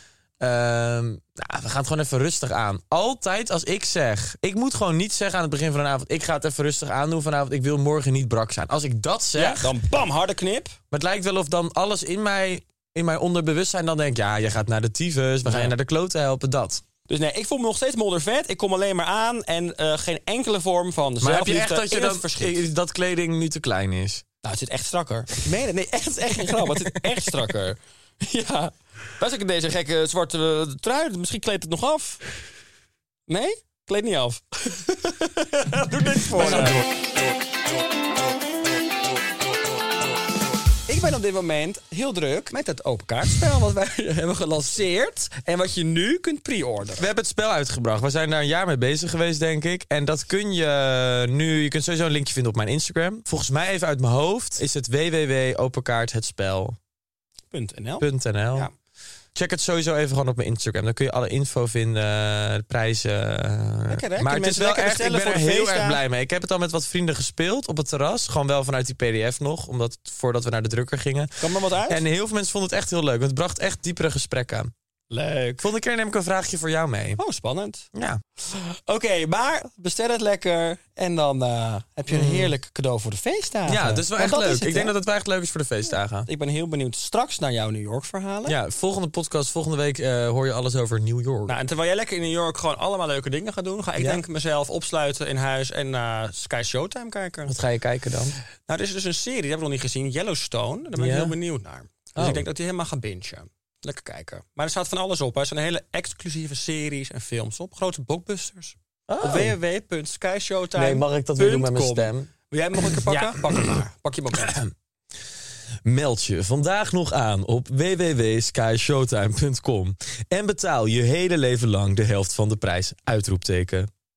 ehm, nou, we gaan het gewoon even rustig aan. Altijd als ik zeg... Ik moet gewoon niet zeggen aan het begin van een avond... Ik ga het even rustig aandoen vanavond. Ik wil morgen niet brak zijn. Als ik dat zeg... Ja, dan bam, harde knip. Maar het lijkt wel of dan alles in mij... In mijn onderbewustzijn dan denk Ja, je gaat naar de tyfus. We gaan je naar de kloten helpen. Dat. Dus nee, ik voel me nog steeds moddervet. Ik kom alleen maar aan en eh, geen enkele vorm van Maar heb je echt zelfliefde dat je in dan, het verschiet. dat kleding nu te klein is? Nou, het zit echt strakker. Ik meen het. Nee, echt, het is echt geen grap. maar Het zit echt strakker. Ja. Wij ik in deze gekke zwarte eh, trui. Misschien kleedt het nog af. Nee? Kleedt niet af. Doe niks voor. Ik ben op dit moment heel druk met het open kaartspel wat wij hebben gelanceerd. En wat je nu kunt pre-orderen. We hebben het spel uitgebracht. We zijn daar een jaar mee bezig geweest, denk ik. En dat kun je nu... Je kunt sowieso een linkje vinden op mijn Instagram. Volgens mij even uit mijn hoofd is het www.openkaarthetspel.nl. .nl. Ja. Check het sowieso even gewoon op mijn Instagram. Dan kun je alle info vinden, eh, de prijzen. Lekker, hè? Maar Kunnen het is mensen wel lekker echt, ik bestellen ben er voor de heel erg feestdagen? blij mee. Ik heb het al met wat vrienden gespeeld op het terras. Gewoon wel vanuit die PDF nog, omdat, voordat we naar de drukker gingen. Kan er wat uit? En heel veel mensen vonden het echt heel leuk. Want het bracht echt diepere gesprekken aan. Leuk. Volgende keer neem ik een vraagje voor jou mee. Oh, spannend. Ja. Oké, maar bestel het lekker. En dan eh, heb je een heerlijk cadeau voor de feestdagen. Mm. Ja, dat is wel Want echt leuk. is het, ik denk hè? dat het wel echt leuk is voor de feestdagen. Ik ben heel benieuwd straks naar jouw New York verhalen. Ja, volgende podcast, volgende week eh, hoor je alles over New York. Nou, en terwijl jij lekker in New York gewoon allemaal leuke dingen gaat doen, ga ik Ja. denk ik mezelf opsluiten in huis en naar Sky Showtime kijken. Wat ga je kijken dan? Nou, er is dus een serie, die hebben we nog niet gezien, Yellowstone. Daar ben Ja. ik heel benieuwd naar. Dus Oh. ik denk dat die helemaal gaat bingen. Lekker kijken. Maar er staat van alles op. hè. Er zijn hele exclusieve series en films op. Grote blockbusters. Op www.skyshowtime.com Nee, mag ik dat weer doen met mijn stem? Wil jij hem nog een keer pakken? Ja. Pak hem maar. Pak je moment. Meld je vandaag nog aan op www.skyshowtime.com en betaal je hele leven lang de helft van de prijs. Uitroepteken.